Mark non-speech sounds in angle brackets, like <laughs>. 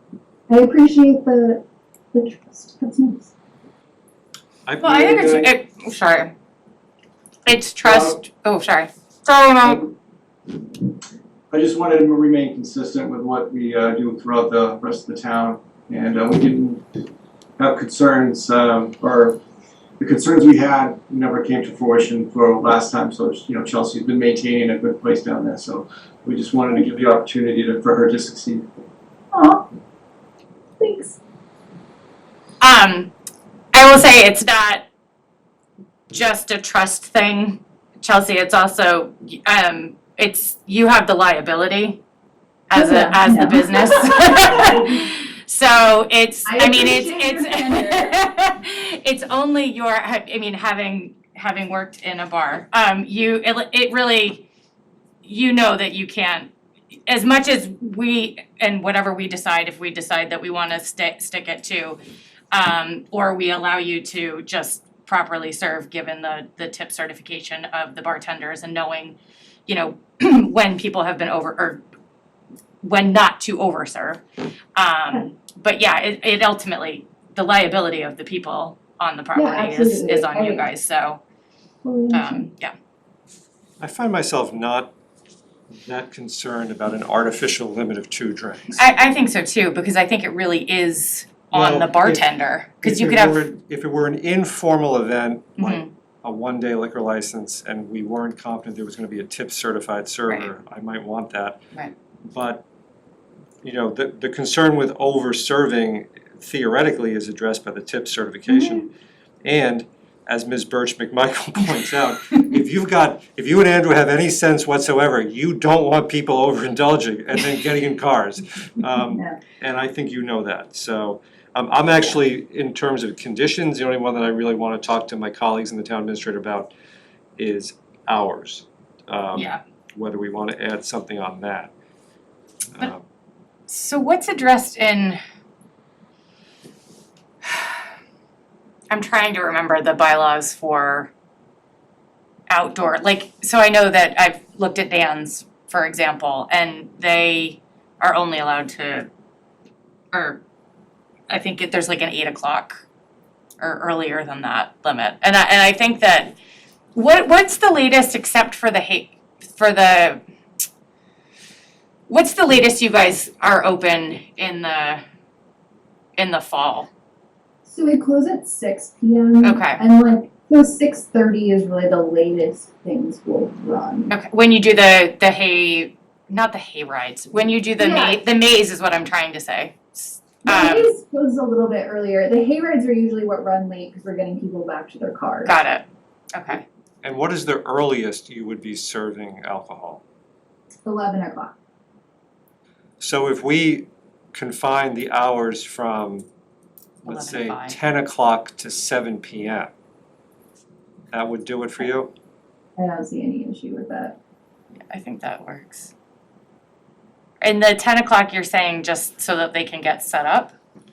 I appreciate the, the trust, that's nice. I've Well, I think been- it's, it, Oh, sorry. It's trust, oh, sorry. Sorry, Mom. I just wanted to remain consistent with what we uh, do throughout the rest of the town. And uh, we didn't have concerns, um, or the concerns we had never came to fruition for last time. So, you know, Chelsea's been maintaining a good place down there, so we just wanted to give the opportunity to, for her to succeed. Aw, thanks. Um, I will say it's not just a trust thing, Chelsea. It's also um, it's you have the liability as a Yeah, as yeah. <laughs> the business. so it's I, I mean it's appreciate your it's <laughs> it's only your I mean having having worked in a bar, um, you it, it really you know that you can't as much as we and whatever we decide if we decide that we want to stick stick it to um, or we allow you to just properly serve given the, the tip certification of the bartenders and knowing, you know, <clears throat> when people have been over, or when not to overserve. Um, but yeah, it, it ultimately, the liability of the people on the property is, is absolutely. on you Okay. guys, so, Fully understand. um, yeah. I find myself not that concerned about an artificial limit of two drinks. I, I think so too, because I think it really is on Well, the if- bartender, cause If you it could have, were- If it were an informal event, like Mhm. a one-day liquor license, and we weren't confident there was gonna be a tip certified server, I might want that. Right. But, you know, the, the concern with over-serving theoretically is addressed by the tip Mm-hmm. certification. And as Ms. Birch McMichael <laughs> points out, <laughs> if you've got, if you and Andrew have any sense whatsoever, you don't want people <laughs> overindulging and then getting in cars. Um, No. and I think you know that, so, um, I'm actually, in terms of conditions, the only one that I really wanna talk to my colleagues and the town administrator about is hours. Um, yeah. Whether we wanna add something on that. But- Um, So what's addressed in? I'm trying to remember the bylaws for outdoor, like, so I know that I've looked at bands, for example, and they are only allowed to, or I think it, there's like an eight o'clock or earlier than that limit. And I, and I think that, what, what's the latest except for the hate, for the What's the latest you guys are open in the in the fall? So we close at six P M. Okay. And like, so six thirty is really the latest things will run. Okay, when you do the the hay, not the hay rides. When you do the Yeah. ma- the maze is what I'm trying to say. S- The um, haze closes a little bit earlier, the hay rides are usually what run late, because we're getting people back to their cars. Got it. Okay. And what is the earliest you would be serving alcohol? Eleven o'clock, So if we confine the hours from, let's 11 say, to five. ten o'clock to seven P M. That would do it for you? I don't see any issue with that. I think that works. And the ten o'clock you're saying just so that they can get set up?